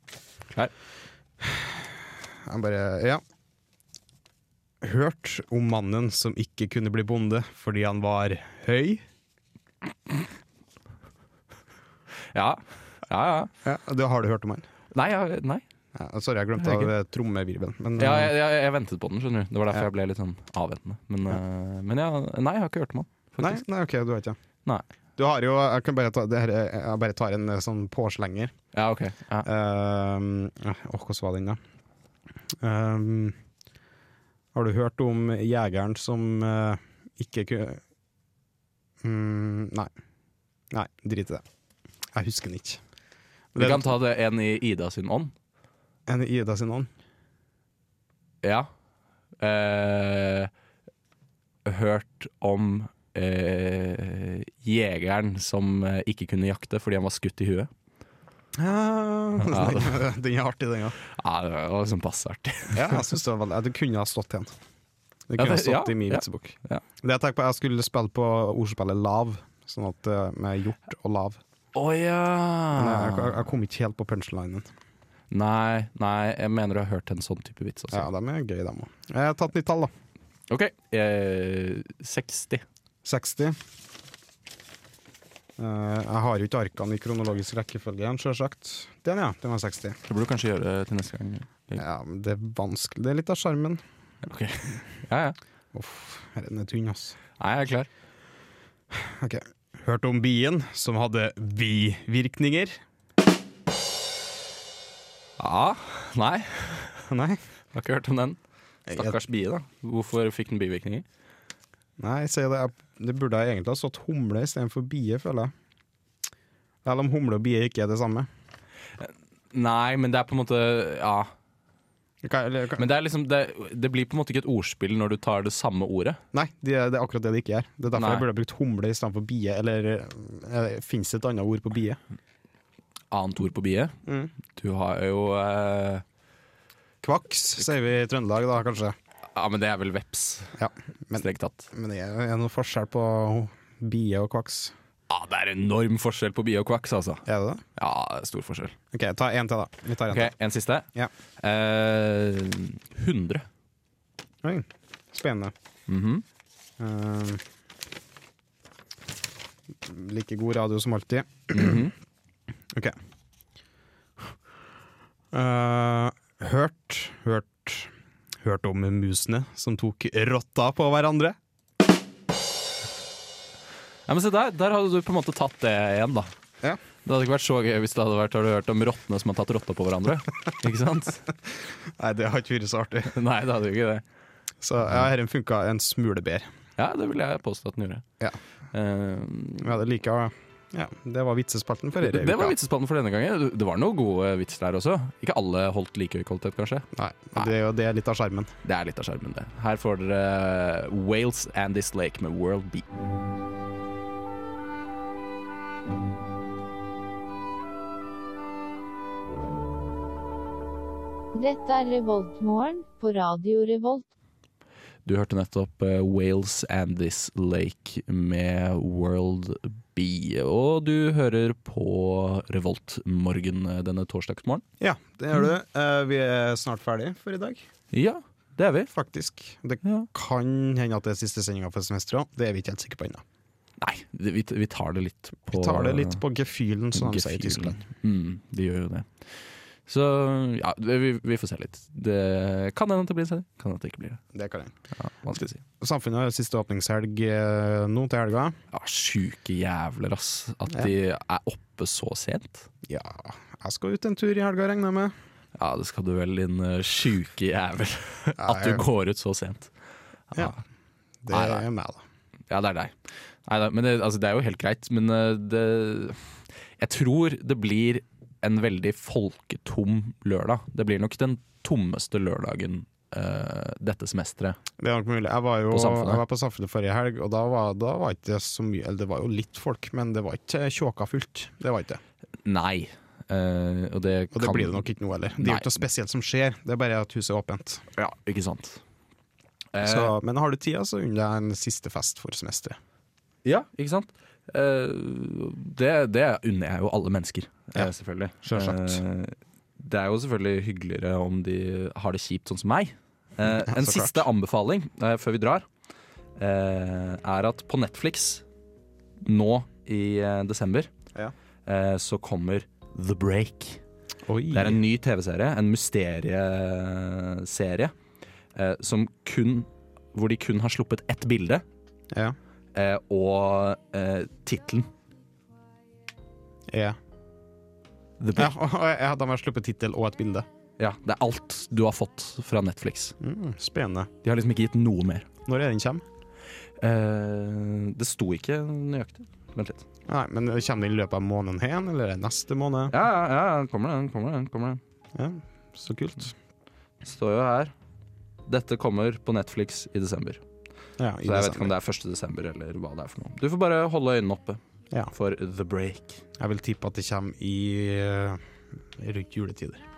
Klar. Jeg bare Ja. Hørt om mannen som ikke kunne bli bonde fordi han var høy. Ja. Ja, ja. Ja, det har du hørt om han. Nei, ja, nei. Ja, sorry, jeg glemte av eh, trommevirvelen. Men Ja, eh, jeg, jeg, jeg ventet på den, skjønner du. Det var derfor Ja. jeg ble litt sånn avventende. Men, eh, men ja, nei, jeg har ikke hørt om han. nei, Faktisk. nei, OK, du har ikke. Nei. Du har jo Jeg kan bare ta det her, eh, Jeg bare tar en eh, sånn påslenger. Ja, ok. Eh, Ja. Um, Åh, hvordan var den, da? Ehm, har du hørt om jegeren som eh, ikke kunne mm, Nei. Nei, drit i det. Jeg husker den ikke. Vi kan ta det en i Ida sin ånd. En Ida sin ånd. Ja. Eh, hørt om eh, jegeren som eh, ikke kunne jakte fordi han var skutt i huet. Ja, den- den er artig, den òg. Ja, det var liksom passe artig. Ja, jeg synes det var veldig- det kunne ha stått igjen. Det kunne Ja, ha det- stått ja, i min ja, vitsebok. ja. Det Jeg tenkte på, jeg skulle spille på ordspillet lav, sånn at eh, med hjort og lav. Å Men jeg, jeg, ja! jeg kom ikke helt på punchlinen. Nei, nei, jeg mener du har hørt en sånn type vits også. Ja, de er gøy, dem òg. Jeg har tatt nytt tall, da. OK. Eh, 60. 60. Eh, jeg har jo ikke arkene i kronologisk rekkefølge igjen, sjølsagt. Den, ja. Den var 60. Det burde du kanskje gjøre til neste gang. Ja, men det er vanskelig. Det er litt av sjarmen. Ok. Ja, ja. Uff, her er den tynn, ass. Nei, jeg er klar. Ok. Hørte om bien som hadde bivirkninger? Ja, nei, Nei. jeg har ikke hørt om den. Stakkars bie, da. Hvorfor fikk den bivirkninger? Nei, si det. Jeg- Det burde jeg egentlig ha stått humle istedenfor bie, føler jeg. Selv om humle og bie ikke er det samme. Nei, men det er på en måte Ja. Kan- eller kan- Men det, er liksom, det, det blir på en måte ikke et ordspill når du tar det samme ordet. Nei, det er, det er akkurat det det ikke er. Det er derfor Nei. jeg burde ha brukt humle istedenfor bie. Eller eh, fins det et annet ord på bie? Annet ord på bie. Mm. Du har jo eh, Kvaks, sier vi i Trøndelag da, kanskje. Ja, men det er vel veps, Ja, men, strengt tatt. men det er det noe forskjell på bie og kvaks. Ja, det er enorm forskjell på bi og kvaks, altså. Er det det? Ja, stor forskjell. OK, ta en til, da. Vi tar en Ok, En siste. Ja. Eh, 100. til. Oi, spennende. Mhm. Eh, like god radio som alltid. Mhm. OK. Eh, hørt, hørt Hørt om musene som tok rotta på hverandre? Ja, men se der, der hadde du på en måte tatt det igjen, da. Ja. Det hadde ikke vært så gøy hvis det hadde vært Har du hørt om rottene som har tatt rotta på hverandre? ikke sant? Nei, det har ikke vært så artig. Nei, det hadde jo ikke det. Så ja, dette funka en smule bedre. Ja, det vil jeg påstå at den gjorde. Ja. Eh, Ja, det liker jeg. Ja, det var vitsespalten for dere. det var vitsespannen for denne gangen. Det var noen gode vitser der også. Ikke alle holdt like høy kvalitet, kanskje. Nei, det er jo det er litt av skjermen. Det er litt av skjermen, det. Her får dere eh, Wales and This Lake med World Beat. Dette er Revoltmorgen på Radio Revolt. Du hørte nettopp eh, Wales and This Lake med World Bee. Og du hører på Revoltmorgen eh, denne torsdagsmorgen. Ja, det gjør du. Eh, vi er snart ferdig for i dag, Ja, det er vi. faktisk. Det kan hende at det er siste sendinga for semesteret òg, det er vi ikke helt sikre på ennå. Nei, det- vi, vi tar det litt på Vi tar det litt på gefühlen, som de sier i gefühlen. Tyskland. Mm, de gjør jo det. Så ja, det- vi, vi får se litt. Det kan hende at det blir det, kan hende at det ikke blir det. Det kan jeg. Ja, vanskelig å si. Samfunnet har siste åpningshelg eh, nå til helga. Ja, Sjuke jævler, ass. At Ja. de er oppe så sent. Ja, jeg skal ut en tur i helga, regner jeg med. Ja, det skal du vel, din eh, sjuke jævel. At du Nei. går ut så sent. Ja, det Nei, nei. er meg, da. Ja, det er deg. Nei, nei, men det, altså, det er jo helt greit, men eh, det Jeg tror det blir en veldig folketom lørdag. Det blir nok den tommeste lørdagen eh, dette semesteret. Det er nok mulig. Jeg var jo På Samfunnet. jeg var på Samfunnet forrige helg, og da var, da var ikke det så mye Eller det var jo litt folk, men det var ikke tjåka fullt. Det var ikke det. Nei. Eh, og det, Og det kan, blir det nok ikke nå heller. Det er Nei. jo ikke noe spesielt som skjer, det er bare at huset er åpent. Ja, ikke sant. Eh, Så, men har du tida, så unner jeg en siste fest for semesteret. Ja, ikke sant? Eh, det, det unner jeg jo alle mennesker, eh, selvfølgelig. selvsagt. Eh, det er jo selvfølgelig hyggeligere om de har det kjipt, sånn som meg. Eh, en så siste anbefaling eh, før vi drar, eh, er at på Netflix nå i eh, desember Ja. eh, så kommer The Break. Oi. Det er en ny TV-serie, en mysterieserie, eh, som kun, hvor de kun har sluppet ett bilde Ja. eh, og eh, tittelen Ja. The Ja, Break. og jeg hadde med sluppet tittel og et bilde. Ja, det er alt du har fått fra Netflix. Mm, spennende. De har liksom ikke gitt noe mer. Når er den kommer? Eh, det sto ikke nøyaktig. Vent litt. Nei, men Kommer den i løpet av måneden hen, eller er det neste måned? Ja, ja, ja, den kommer, den kommer, den kommer. den. Ja, Så kult. Det står jo her. Dette kommer på Netflix i desember. Ja, Så jeg vet ikke om det er 1. desember eller hva det er for noe. Du får bare holde øynene oppe Ja. for The Break. Jeg vil tippe at det kommer i eh, rundt juletider.